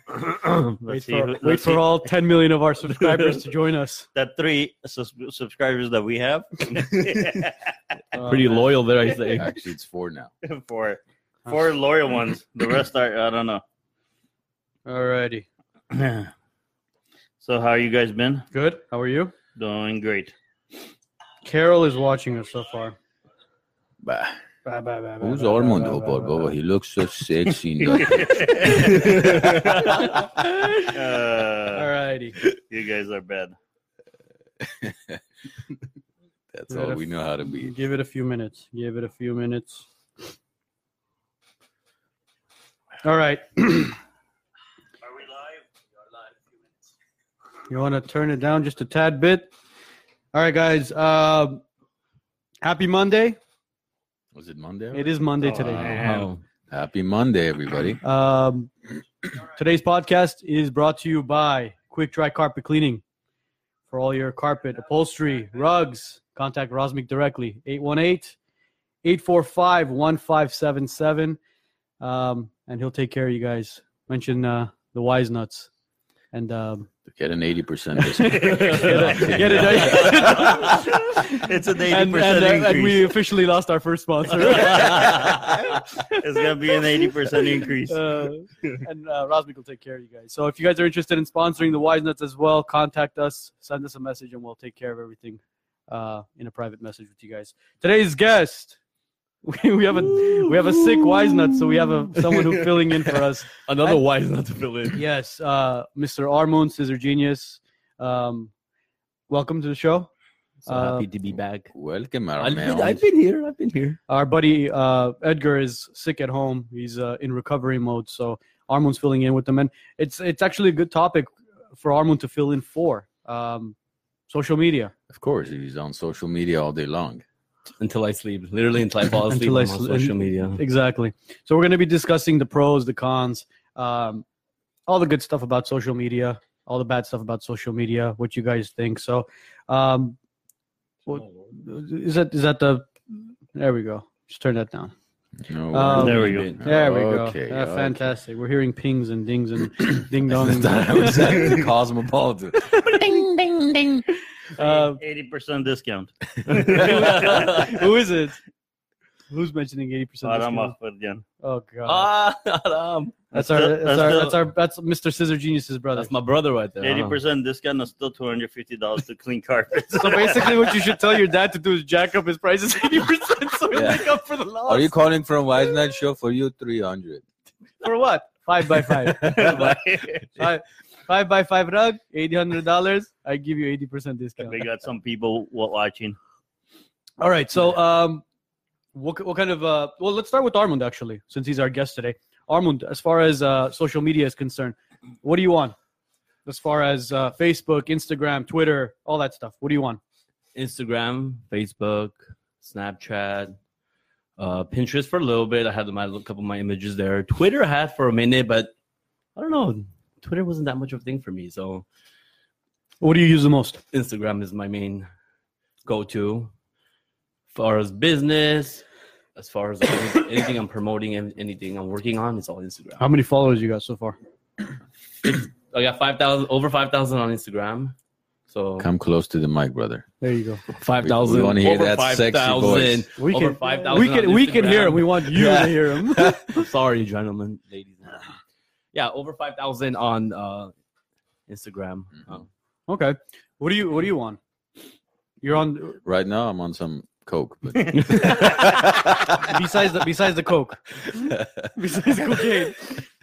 Let's see. for, who- wait let's see for all 10 million of our subscribers to join us. that three sus- subscribers that we have. Uh, Pretty man. loyal there, I say. Actually, it's four now. four, four loyal ones. The rest are I don't Alrighty. know. so how you guys been? Good. How are you? Doing great. Carol is watching us so far. Bah. Bye, bye, bye, bye, Who's Oh, bye, Armando, bye, bye, but bye, Baba? bye. He looks so sexy. in that- uh, Alrighty. you guys are bad. That's all we know how to be. Give it a few minutes. Give it a few minutes. All right. Are we live? You want to turn it down just a tad bit? All right, guys. Um, happy Monday. Was it Monday? It is Monday Oh, today. man. Happy Monday, everybody. Um, today's podcast is brought to you by Quick Dry Carpet Cleaning for all your carpet, upholstery, rugs, contact Rosmic directly 818-845-1577 um, and he'll take care of you guys. Mention uh, the Wise Nuts and um, Get an eighty percent discount. get it. Get it it's an 80% and, and, uh, increase. and we officially lost our first sponsor. it's going to be an 80% increase. Uh, and uh, Rosmic will take care of you guys. So if you guys are interested in sponsoring the Wise Nuts as well, contact us, send us a message, and we'll take care of everything uh, in a private message with you guys. Today's guest, we, we have a we have a sick Wise Nut, so we have a someone who's filling in for us. Another And- wise not to fill in. Yes, uh, Mr. Armon, Scissor Genius. Um, welcome to the show. So Uh, happy to be back. Welcome, I've Armel. been, I've been here. I've been here. Our buddy uh, Edgar is sick at home. He's uh, in recovery mode, so Armon's filling in with him, and it's it's actually a good topic for Armon to fill in for um, social media. Of course, he's on social media all day long. Until I sleep. Literally until I fall asleep Until I I'm on sl- social media. Exactly. So we're going to be discussing the pros, the cons, um, all the good stuff about social media, all the bad stuff about social media, what you guys think. So, um, what, is that is that the? There we go. Just turn that down. No Um, There worries. we go. There we go. Okay, Ah, okay. Fantastic. We're hearing pings and dings and ding dong. That's not how it sounds. The Cosmopolitan. ding, ding, ding. Uh, 80% discount. who is it? Who's mentioning eighty percent? Haram Ahmad again. Oh god. Ah, Adam. that's, our, that's, that's our, the- that's our that's Mr. Scissor Genius's brother. That's my brother right there. Eighty percent discount is still two hundred fifty dollars to clean carpets. So basically, what you should tell your dad to do is jack up his prices eighty percent, so he'll Yeah. make up for the loss. Are you calling from Wise Night Show for you? Three hundred. for what? Five by five, five, five by five rug, eight hundred dollars. I give you eighty percent discount. we got some people wa- watching. All right. So, um, what what kind of? Uh, well, let's start with Armand actually, since he's our guest today. Armand, as far as uh, social media is concerned, what do you want? As far as uh, Facebook, Instagram, Twitter, all that stuff, what do you want? Instagram, Facebook, Snapchat, uh, Pinterest for a little bit. I had my a couple of my images there. Twitter I had for a minute, but I don't know. Twitter wasn't that much of a thing for me, so What do you use the most? Instagram is my main go-to. As far as business, as far as anything, anything I'm promoting and anything I'm working on, it's all Instagram. How many followers you got so far? I got five thousand, over five thousand on Instagram. So Come close to the mic, brother. There you go. five thousand. We wanna hear over that five sexy thousand. voice. We Over can, 5,000 we can, on we can hear him. Instagram. We want you Yeah. to hear him. I'm sorry, gentlemen, ladies. and gentlemen. Yeah, over five thousand on uh, Instagram. Mm-hmm. Um, okay. What do you What do you want? You're on. Right now, I'm on some coke, but Besides the besides the coke, besides cocaine.